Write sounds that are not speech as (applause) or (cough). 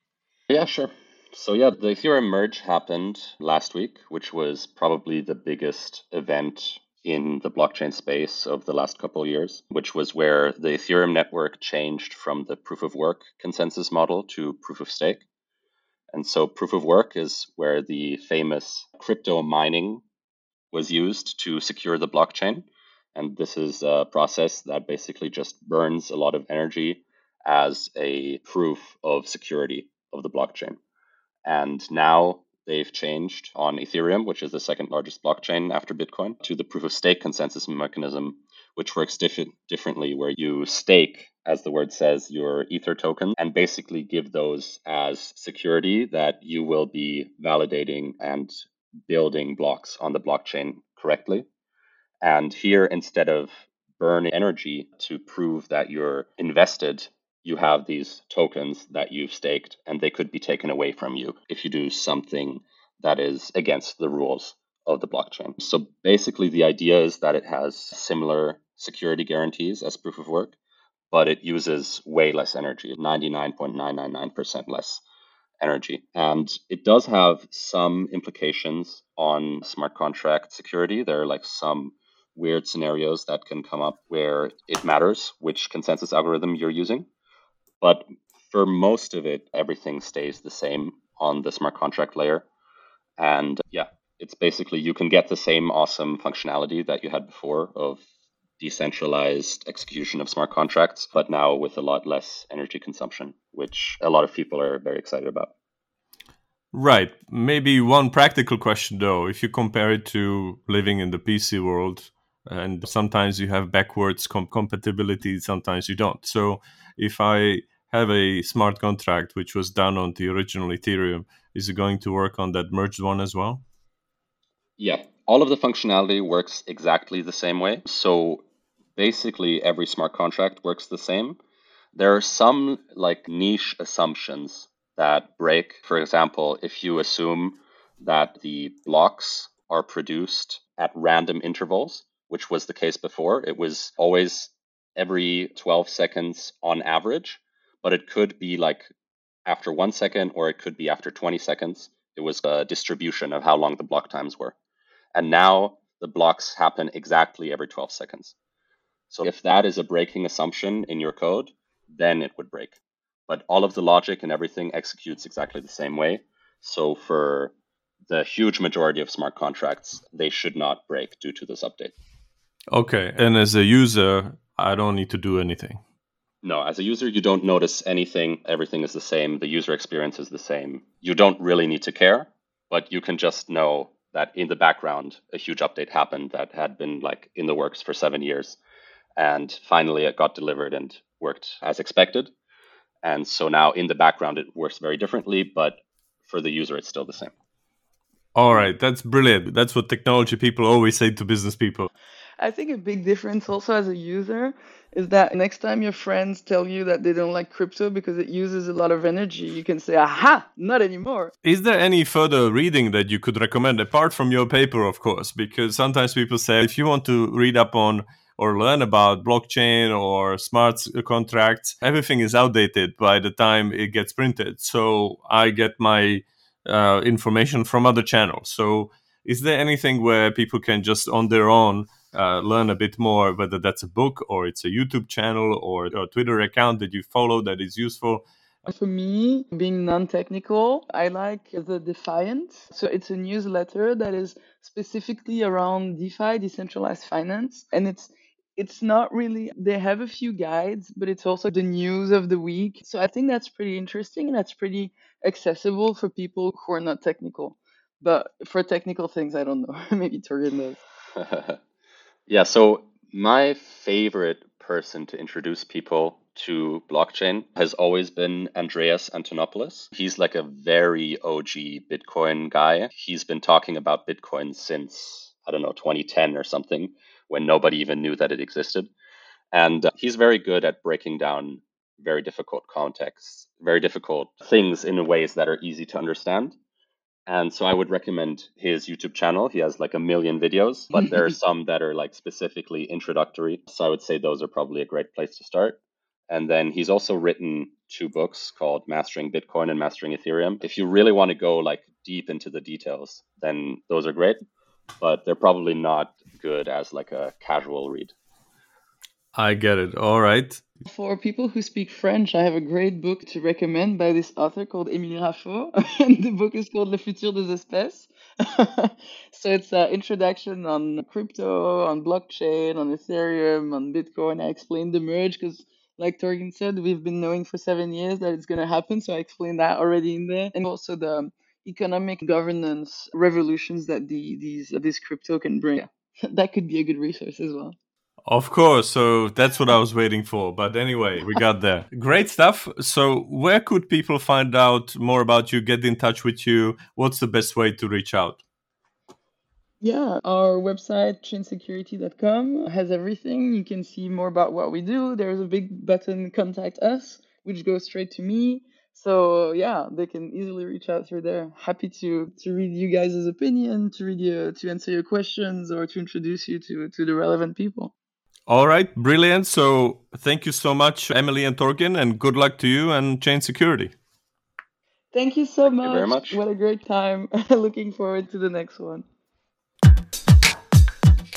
Yeah, sure. So yeah, the Ethereum merge happened last week, which was probably the biggest event in the blockchain space of the last couple of years, which was where the Ethereum network changed from the proof of work consensus model to proof of stake. And so proof of work is where the famous crypto mining was used to secure the blockchain. And this is a process that basically just burns a lot of energy as a proof of security of the blockchain. And now they've changed on Ethereum, which is the second largest blockchain after Bitcoin, to the proof of stake consensus mechanism, which works diff- differently, where you stake, as the word says, your Ether token and basically give those as security that you will be validating and building blocks on the blockchain correctly. And here, instead of burn energy to prove that you're invested you have these tokens that you've staked and they could be taken away from you if you do something that is against the rules of the blockchain. So basically, the idea is that it has similar security guarantees as proof of work, but it uses way less energy 99.999% less energy. And it does have some implications on smart contract security. There are like some weird scenarios that can come up where it matters which consensus algorithm you're using. But for most of it, everything stays the same on the smart contract layer. And yeah, it's basically you can get the same awesome functionality that you had before of decentralized execution of smart contracts, but now with a lot less energy consumption, which a lot of people are very excited about. Right. Maybe one practical question though, if you compare it to living in the PC world, and sometimes you have backwards com- compatibility, sometimes you don't. So if I have a smart contract which was done on the original Ethereum, is it going to work on that merged one as well? Yeah, all of the functionality works exactly the same way. So basically, every smart contract works the same. There are some like niche assumptions that break. For example, if you assume that the blocks are produced at random intervals, which was the case before, it was always every 12 seconds on average but it could be like after one second or it could be after 20 seconds. It was a distribution of how long the block times were. And now the blocks happen exactly every 12 seconds. So if that is a breaking assumption in your code, then it would break. But all of the logic and everything executes exactly the same way. So for the huge majority of smart contracts, they should not break due to this update. Okay. And as a user, I don't need to do anything. No, as a user, you don't notice anything. Everything is the same. The user experience is the same. You don't really need to care, but you can just know that in the background, a huge update happened that had been like in the works for seven years. And finally, it got delivered and worked as expected. And so now in the background, it works very differently, but for the user, it's still the same. All right, that's brilliant. That's what technology people always say to business people. I think a big difference also as a user is that next time your friends tell you that they don't like crypto because it uses a lot of energy, you can say, aha, not anymore. Is there any further reading that you could recommend apart from your paper, of course? Because sometimes people say if you want to read up on or learn about blockchain or smart contracts, everything is outdated by the time it gets printed. So I get my uh, information from other channels. So, is there anything where people can just on their own uh, learn a bit more, whether that's a book or it's a YouTube channel or a Twitter account that you follow that is useful? For me, being non technical, I like the Defiant. So it's a newsletter that is specifically around DeFi, decentralized finance. And it's it's not really they have a few guides but it's also the news of the week so i think that's pretty interesting and that's pretty accessible for people who are not technical but for technical things i don't know (laughs) maybe Torgin knows (laughs) yeah so my favorite person to introduce people to blockchain has always been Andreas Antonopoulos. He's like a very OG Bitcoin guy. He's been talking about Bitcoin since, I don't know, 2010 or something when nobody even knew that it existed. And uh, he's very good at breaking down very difficult contexts, very difficult things in ways that are easy to understand. And so I would recommend his YouTube channel. He has like a million videos, but there are mm-hmm. some that are like specifically introductory. So I would say those are probably a great place to start. And then he's also written two books called Mastering Bitcoin and Mastering Ethereum. If you really want to go like deep into the details, then those are great, but they're probably not good as like a casual read. I get it. All right. For people who speak French, I have a great book to recommend by this author called Émilie Raffo, (laughs) and the book is called Le futur des espèces. (laughs) so it's an introduction on crypto, on blockchain, on Ethereum, on Bitcoin. I explain the merge because, like Torgin said, we've been knowing for seven years that it's going to happen. So I explained that already in there, and also the economic governance revolutions that the, these this crypto can bring. (laughs) that could be a good resource as well. Of course. So that's what I was waiting for. But anyway, we got there. (laughs) Great stuff. So, where could people find out more about you, get in touch with you? What's the best way to reach out? Yeah, our website, chainsecurity.com, has everything. You can see more about what we do. There's a big button, Contact Us, which goes straight to me. So yeah, they can easily reach out through there. Happy to to read you guys' opinion, to read you, to answer your questions, or to introduce you to to the relevant people. All right, brilliant. So thank you so much, Emily and Torgin, and good luck to you and Chain Security. Thank you so much. You very much. What a great time. (laughs) Looking forward to the next one.